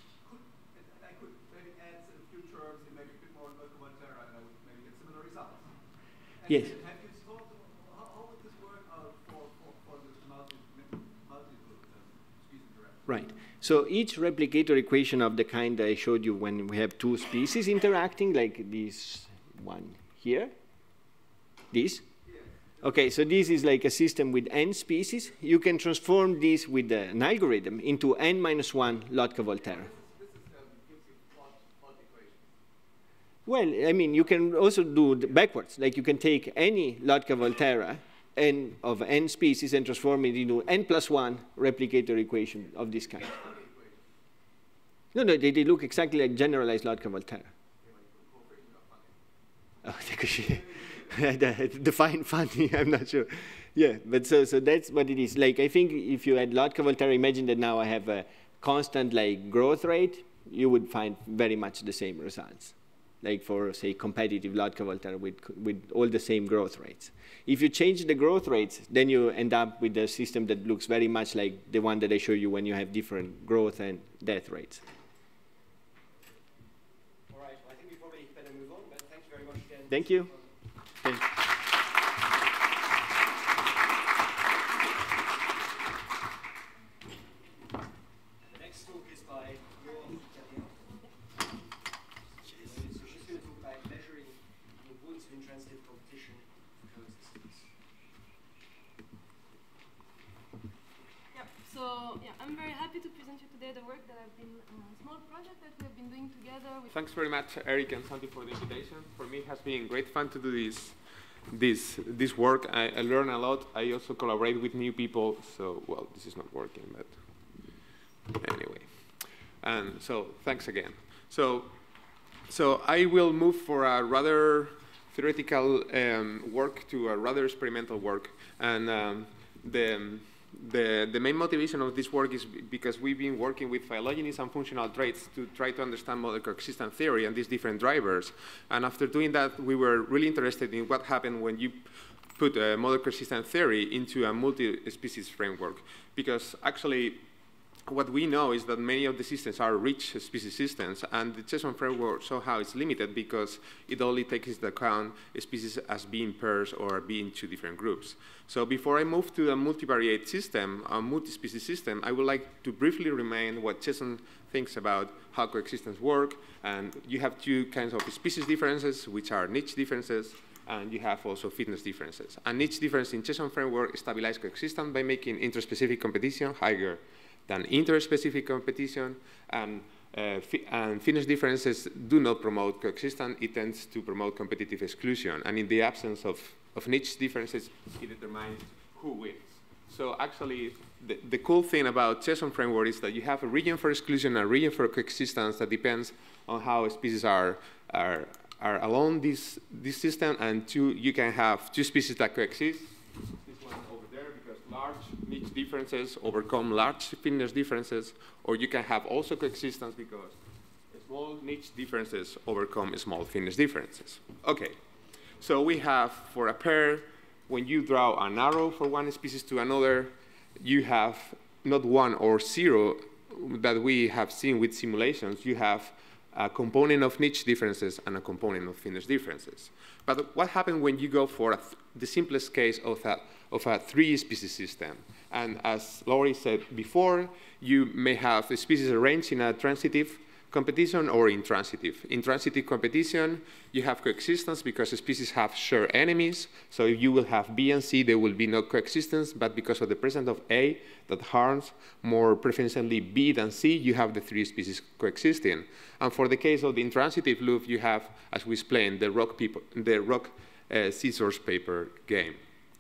could, I could maybe add a few terms and maybe a bit more Lotka-Volterra and I would maybe get similar results. And yes. Have you thought, how, how would this work out for, for, for the multi, multiple um, species interaction? Right. So each replicator equation of the kind I showed you when we have two species interacting, like this one here, this, Okay, so this is like a system with n species. You can transform this with an algorithm into n minus 1 Lotka-Volterra. Well, I mean, you can also do backwards. Like you can take any Lotka-Volterra n of n species and transform it into n plus 1 replicator equation of this kind. No, no, they, they look exactly like generalized Lotka-Volterra. Oh, define funny, I'm not sure. Yeah, but so, so that's what it is. Like, I think if you had Lotka-Volterra, imagine that now I have a constant like growth rate you would find very much the same results, like for, say, competitive Lotka-Volterra with, with all the same growth rates. If you change the growth rates, then you end up with a system that looks very much like the one that I show you when you have different growth and death rates. All right, well, I think we probably better move on, but thank you very much again. Thank you. Thank you. The next talk is by Laura Gabriel. So she's going to talk about measuring the importance of intransitive competition for coexistence. Yeah, so yeah, I'm very happy to present you today the work that I've been, uh, small project that we've been doing together Thanks very much, Eric and Santi, for the invitation. For me, it has been great fun to do this, this, this work. I, I learn a lot. I also collaborate with new people. So, well, this is not working, but anyway. And so, thanks again. So, so I will move for a rather theoretical um, work to a rather experimental work. And um, the, the, the main motivation of this work is because we've been working with phylogenies and functional traits to try to understand modern coexistence theory and these different drivers. And after doing that, we were really interested in what happened when you put a modern coexistence theory into a multi-species framework. Because actually, what we know is that many of the systems are rich species systems, and the Chesson framework somehow is limited because it only takes into account species as being pairs or being two different groups. So before I move to a multivariate system, a multi-species system, I would like to briefly remind what Chesson thinks about how coexistence work. And you have two kinds of species differences, which are niche differences, and you have also fitness differences. And each difference in Chesson framework stabilizes coexistence by making interspecific competition higher than interspecific competition, and, uh, and fitness differences do not promote coexistence, it tends to promote competitive exclusion. And in the absence of, of niche differences, it determines who wins. So actually, the, the cool thing about Chesson framework is that you have a region for exclusion and a region for coexistence that depends on how species are, are, are along this, this system, and two, you can have two species that coexist, niche differences overcome large fitness differences, or you can have also coexistence because small niche differences overcome small fitness differences. Okay, so we have for a pair, when you draw an arrow for one species to another, you have not one or zero that we have seen with simulations. You have a component of niche differences and a component of fitness differences. But what happens when you go for the simplest case of a of a three-species system. And as Laurie said before, you may have species arranged in a transitive competition or intransitive. In transitive competition, you have coexistence because species have shared enemies. So if you will have B and C, there will be no coexistence, but because of the presence of A that harms more preferentially B than C, you have the three species coexisting. And for the case of the intransitive loop, you have, as we explained, the rock, people, the rock uh, scissors paper game.